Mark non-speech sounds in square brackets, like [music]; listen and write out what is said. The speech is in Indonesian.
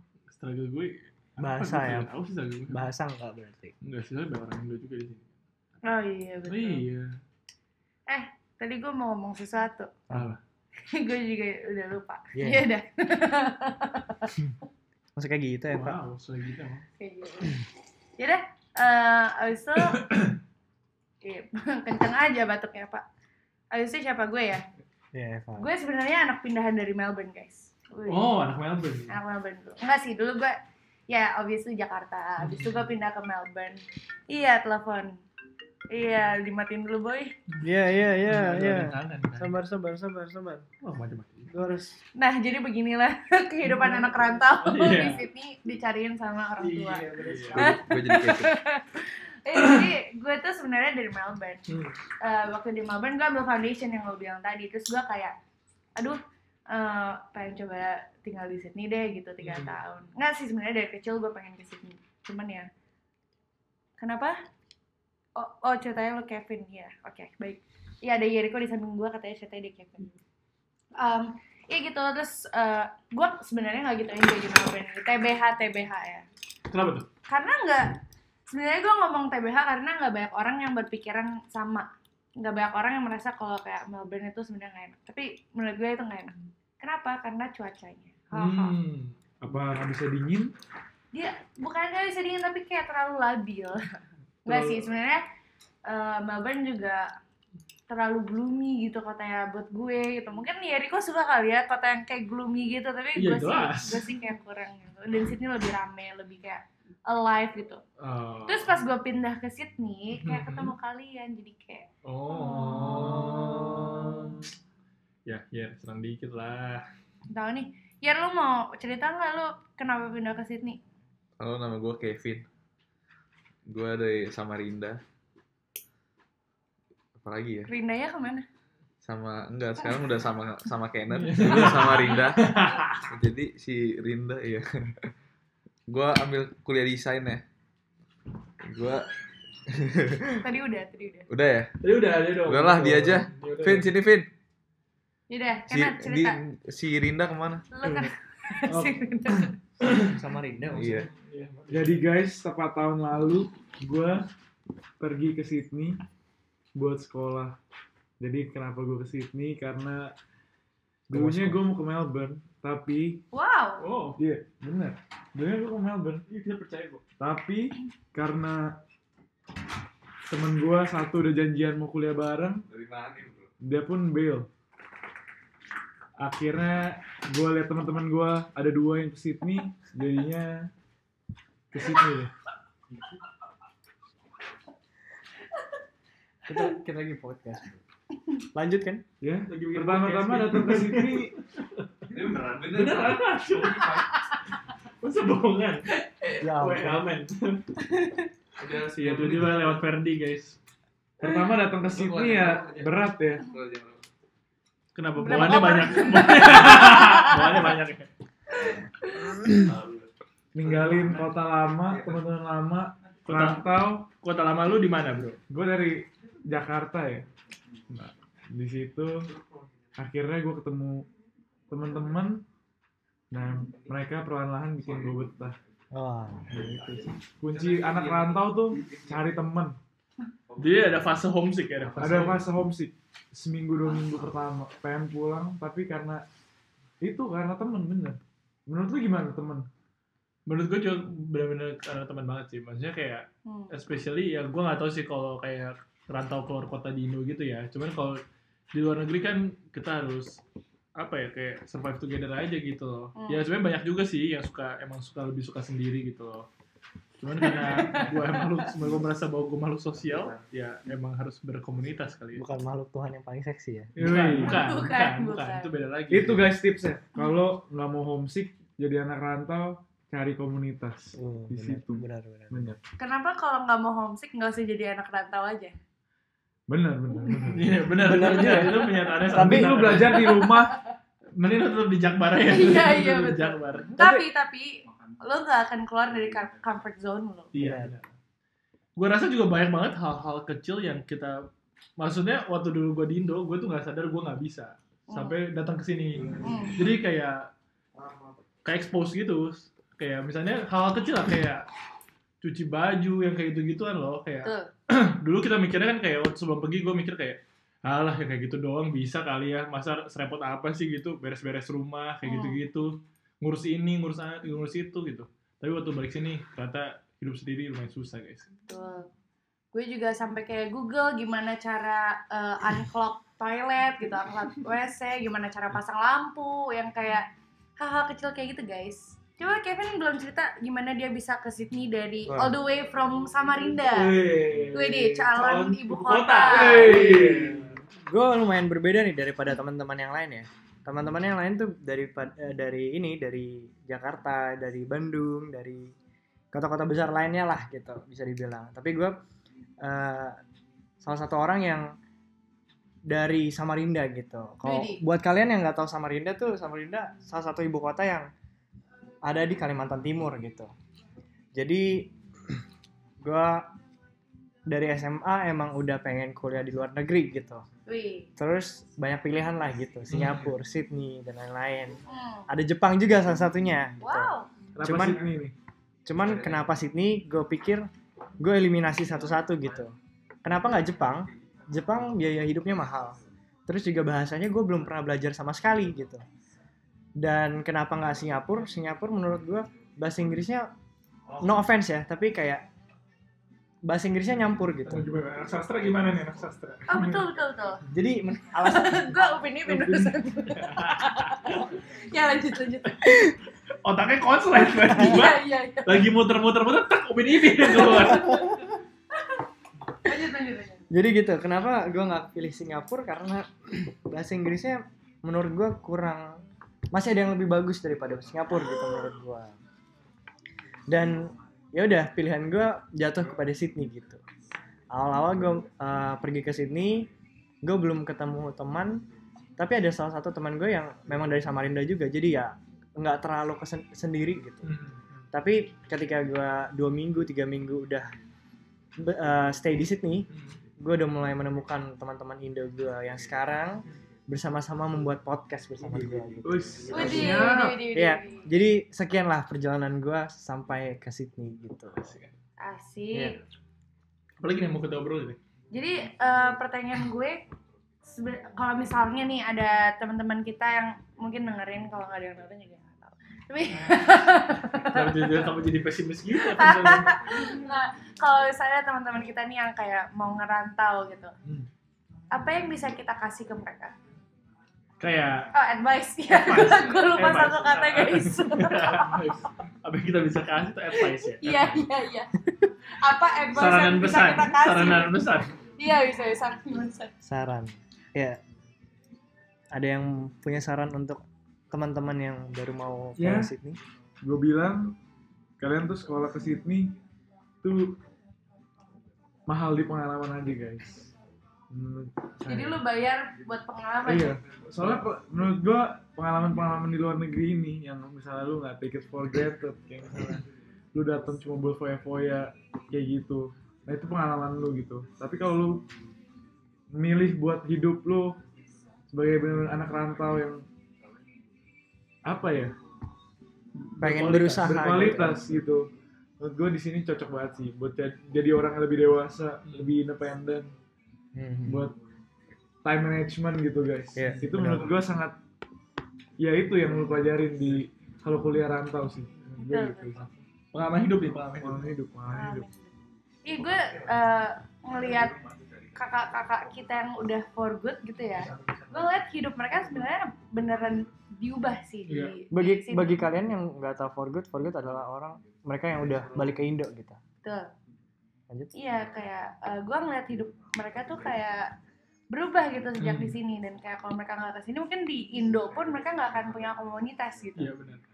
struggle gue apa, Bahasa gue ya. nggak Tahu sih struggle gue. Bahasa enggak berarti. Enggak sih, soalnya banyak orang Indo juga di sini. oh iya betul Oh, iya. tadi gue mau ngomong sesuatu [laughs] Apa? gue juga udah lupa Iya. ya udah Maksudnya kayak gitu ya, Pak. Wow, soalnya gitu emang. kayak gitu ya udah eh, abis itu [coughs] Iya, [laughs] kenceng aja batuknya pak abis itu siapa gue ya Iya, Eva. gue sebenarnya anak pindahan dari Melbourne guys Wih. Oh, anak Melbourne. anak Melbourne dulu enggak sih dulu gue ya obviously Jakarta abis itu gue pindah ke Melbourne iya telepon iya dimatiin dulu boy Iya, iya, iya, Ada orang iya. kangen, kan? Sabar, sabar, sabar, sabar. Oh, macam-macam. Gue harus nah jadi beginilah [laughs] kehidupan anak rantau Iya. di sini dicariin sama orang tua Iya. Gue jadi kayak gitu. Eh, jadi gue tuh sebenarnya dari Melbourne. Eh, waktu di Melbourne gue ambil foundation yang lo bilang tadi. Terus gue kayak, aduh, eh, pengen coba tinggal di Sydney deh gitu tiga Hmm. tahun. Nggak sih sebenarnya dari kecil gue pengen ke Sydney. Cuman ya, kenapa? Oh, oh ceritanya lo Kevin ya. Oke, baik. Iya ada Yeriko di samping gue katanya ceritanya dia Kevin. Em, Iya gitu terus eh, gue sebenarnya nggak gitu enjoy di Melbourne. TBH TBH ya Kenapa tuh? karena nggak sebenarnya gue ngomong TBH karena nggak banyak orang yang berpikiran sama nggak banyak orang yang merasa kalau kayak Melbourne itu sebenarnya nggak enak tapi menurut gue itu nggak enak kenapa karena cuacanya Haha. Hmm. apa nggak bisa dingin dia bukan nggak bisa dingin tapi kayak terlalu [laughs] labil nggak sih Terlalu- sebenarnya eh, Melbourne juga terlalu gloomy gitu kotanya buat gue gitu mungkin ya Riko suka kali ya kota yang kayak gloomy gitu tapi gue Iya, sih jelas. gue sih kayak kurang gitu dan Sydney lebih rame lebih kayak alive gitu Eh. Oh. Terus pas gue pindah ke Sydney, kayak Mhm. ketemu kalian, jadi kayak Oh. Ya, ya, senang dikit lah. tahu nih. Ya lu mau cerita nggak lu kenapa pindah ke Sydney? Halo, nama gue Kevin. Gue dari Samarinda. Apalagi ya? Rindanya kemana? Sama enggak sekarang udah sama sama Kenneth, jadi sama Rinda. Jadi si Rinda ya. Gue ambil kuliah desain ya. Gue Tadi udah, tadi udah. udah ya. Tadi udah, tadi udah. Udahlah, dia aja. Ya udah. Vin sini Vin. Yaudah, Kenat Si, di, Ya cerita. si Rinda kemana? Lu kan kenapa [laughs] Oh. sih Rinda? [clears throat] sama Rinda maksudnya. Iya. Iya. jadi guys tepat tahun lalu gue pergi ke Sydney buat sekolah jadi kenapa gue ke Sydney karena dulunya gue mau ke Melbourne tapi Wow. Oh, iya bener dulunya gue ke Melbourne iya, kita percaya kok. tapi karena temen gue satu udah janjian mau kuliah bareng Dari mana bro? dia pun bail akhirnya gue liat teman-teman gue ada dua yang ke Sydney jadinya ke Sydney deh. Kita kita lagi podcast. Lanjut kan? ya Lagi bikin pertama-tama podcast. datang ke Sydney Ini beneran bener. Beneran langsung. Masa bohongan? Ya. Weh, aman. Udah sih ya, Iya, itu juga lewat Ferdi, guys. pertama datang ke Sydney ya berat ya Kenapa Berapa bawaannya koper? banyak? bawaannya banyak. ya? [laughs] ninggalin kota lama teman-teman lama Kota- rantau Kota lama lu di mana, Bro? gue dari Jakarta ya nah, di situ akhirnya gue ketemu teman-teman Nah, mereka perlahan-lahan bikin gue betah. Wah. Ya, itu sih. Kunci anak iya. rantau tuh cari temen. Jadi ada fase homesick ya, ada fase. Ada homesick. fase homesick. Seminggu dua minggu pertama pengen pulang, tapi karena itu karena temen bener. Menurut lu gimana temen? Menurut gue juga benar-benar ada teman banget sih. Maksudnya [laughs] kayak Hmm. especially ya gue nggak tahu sih kalau kayak rantau keluar kota di Indo gitu ya. Cuman kalau di luar negeri kan kita harus apa ya kayak survive together aja gitu loh. Hmm. Ya sebenarnya banyak juga sih yang suka emang suka lebih suka sendiri gitu loh. Cuman karena gue makhluk, gue merasa bahwa gue makhluk sosial, ya emang harus berkomunitas kali ya. Bukan makhluk Tuhan yang paling seksi ya. Yoi. Bukan, bukan, Bukan, bukan, bukan. bukan. Itu beda lagi. Itu guys tipsnya. Kalau nggak mau homesick, jadi anak rantau, cari komunitas. Uh, Di benar, situ. Benar, benar. Bener, Kenapa kalau nggak mau homesick nggak usah jadi anak rantau aja? bener, bener. bener. Iya benar Benar benar juga. Itu pernyataannya Tapi sangat lu benar. belajar di rumah mending lu tetap di Jakbar ya. Iya, iya, Tetap di betul. Jakbar. Tapi tapi lo nggak akan keluar dari com- comfort zone lo. Iya. Benar. benar. Gue rasa juga banyak banget hal-hal kecil yang kita maksudnya waktu dulu gue di Indo, gue tuh nggak sadar gue nggak bisa sampai datang ke sini. Hmm. Jadi kayak kayak expose gitu. Kayak misalnya hal-hal kecil lah kayak cuci baju yang kayak gitu-gituan loh kayak Tuh. dulu kita mikirnya kan kayak waktu sebelum pergi gue mikir kayak alah ya kayak gitu doang bisa kali ya masa serempot apa sih gitu beres-beres rumah kayak Hmm. gitu-gitu ngurus ini ngurus an- ngurus itu gitu tapi waktu balik sini ternyata hidup sendiri lumayan susah guys Betul. Gue juga sampai kayak Google gimana cara eh, unclog toilet gitu, unclog WC, gimana cara pasang lampu, yang kayak hal-hal kecil kayak gitu guys. Coba Kevin belum cerita gimana dia bisa ke Sydney dari Wah. all the way from Samarinda. Wey. Gue deh calon ibu kota. Wey. Gue lumayan berbeda nih daripada teman-teman yang lain ya. Teman-teman yang lain tuh dari eh, dari ini dari Jakarta, dari Bandung, dari kota-kota besar lainnya lah gitu bisa dibilang. Tapi gue salah satu orang yang dari Samarinda gitu. Kalau Widih. buat kalian yang nggak tahu Samarinda tuh Samarinda salah satu ibu kota yang ada di Kalimantan Timur gitu. Jadi [clears throat] gue dari SMA emang udah pengen kuliah di luar negeri gitu. Wih. Terus banyak pilihan lah gitu, Singapura, Sydney dan lain-lain. Hmm. Ada Jepang juga salah satunya. gitu. Wow. Kenapa Cuman- Sydney nih? Cuman kenapa Sydney? Gue pikir gue eliminasi satu-satu gitu. Kenapa nggak Jepang? Jepang biaya hidupnya mahal. Terus juga bahasanya gue belum pernah belajar sama sekali gitu. Dan kenapa nggak Singapura? Singapura menurut gue bahasa Inggrisnya no offense ya, tapi kayak bahasa Inggrisnya nyampur gitu. Gimana? Anak sastra gimana nih anak sastra? Oh betul betul betul. [laughs] Jadi men- alasan Gue upin ini dosen. [laughs] ya lanjut lanjut. otaknya konslet [laughs] berarti Iya gua iya. iya. lagi muter-muter muter tak upin ini dia keluar Lanjut lanjut lanjut. Jadi gitu, kenapa gue nggak pilih Singapura karena [clears throat] bahasa Inggrisnya menurut gue kurang masih ada yang lebih bagus daripada Singapura gitu menurut gue. Dan ya udah pilihan gue jatuh kepada Sydney gitu. Awal-awal gue pergi ke Sydney, gue belum ketemu teman, tapi ada salah satu teman gue yang memang dari Samarinda juga, jadi ya nggak terlalu kesen- sendiri gitu tapi ketika gua dua minggu tiga minggu udah be- eh, stay di Sydney gua udah mulai menemukan teman-teman Indo gua yang sekarang bersama-sama membuat podcast bersama gua gitu. Wis. Widih, siap. widih, widih, Iya. widih. jadi sekianlah perjalanan gua sampai ke Sydney gitu Asik. apalagi yang mau kita obrol ini Jadi eh, pertanyaan gue sebe- kalau misalnya nih ada teman-teman kita yang mungkin dengerin kalau nggak ada yang dengerin juga nggak tahu. Tapi Kenapa jadi- kamu jadi pesimis gitu kan [laughs] nah, kalau misalnya teman-teman kita nih yang kayak mau ngerantau gitu, Hmm. apa yang bisa kita kasih ke mereka? kayak [laughs] Oh advice [laughs] ya, Advice. gue lupa Advice. Nah, satu kata guys. apa yang kita bisa kasih itu advice ya [laughs] Iya iya iya. Apa advice saran dan yang bisa pesan kita kasih? saran dan pesan Iya bisa bisa saran dan pesan. saran ya ada yang punya saran untuk teman-teman yang baru mau ke Ya. Sydney Gue bilang kalian tuh sekolah ke Sydney tuh mahal di pengalaman aja guys. Menurut Jadi saya. lu ya? bayar buat pengalaman. Iya. Soalnya pe- menurut gua pengalaman-pengalaman di luar negeri ini yang misalnya lu nggak take it for granted kayak misalnya lu datang cuma buat foya-foya kayak gitu. Nah itu pengalaman lu gitu. Tapi kalau lu milih buat hidup lu sebagai bener anak rantau yang apa ya pengen Berkualitas, berusaha berkualitas gitu. Menurut gue di sini cocok banget sih buat jad- jadi orang yang lebih dewasa, lebih independen, gitu. Mhm. buat time management gitu guys. Iya, itu benar. menurut gue sangat ya itu yang lu pelajarin di kalau kuliah rantau sih. Menurut gua Betul, gitu. Pengalaman hidup nih, pengalaman hidup. Pengalaman hidup, pengalaman hidup. Ih, gue eh, ngelihat kakak-kakak kita yang udah for good gitu ya. Gue lihat hidup mereka sebenarnya beneran diubah sih di, Iya. di bagi sini. bagi kalian yang nggak tahu for good for good adalah orang mereka yang udah balik ke Indo gitu Betul. lanjut Iya, kayak gue ngeliat hidup mereka tuh kayak berubah gitu sejak Hmm. di sini dan kayak kalau mereka nggak kesini mungkin di Indo pun mereka nggak akan punya komunitas gitu. Iya benar.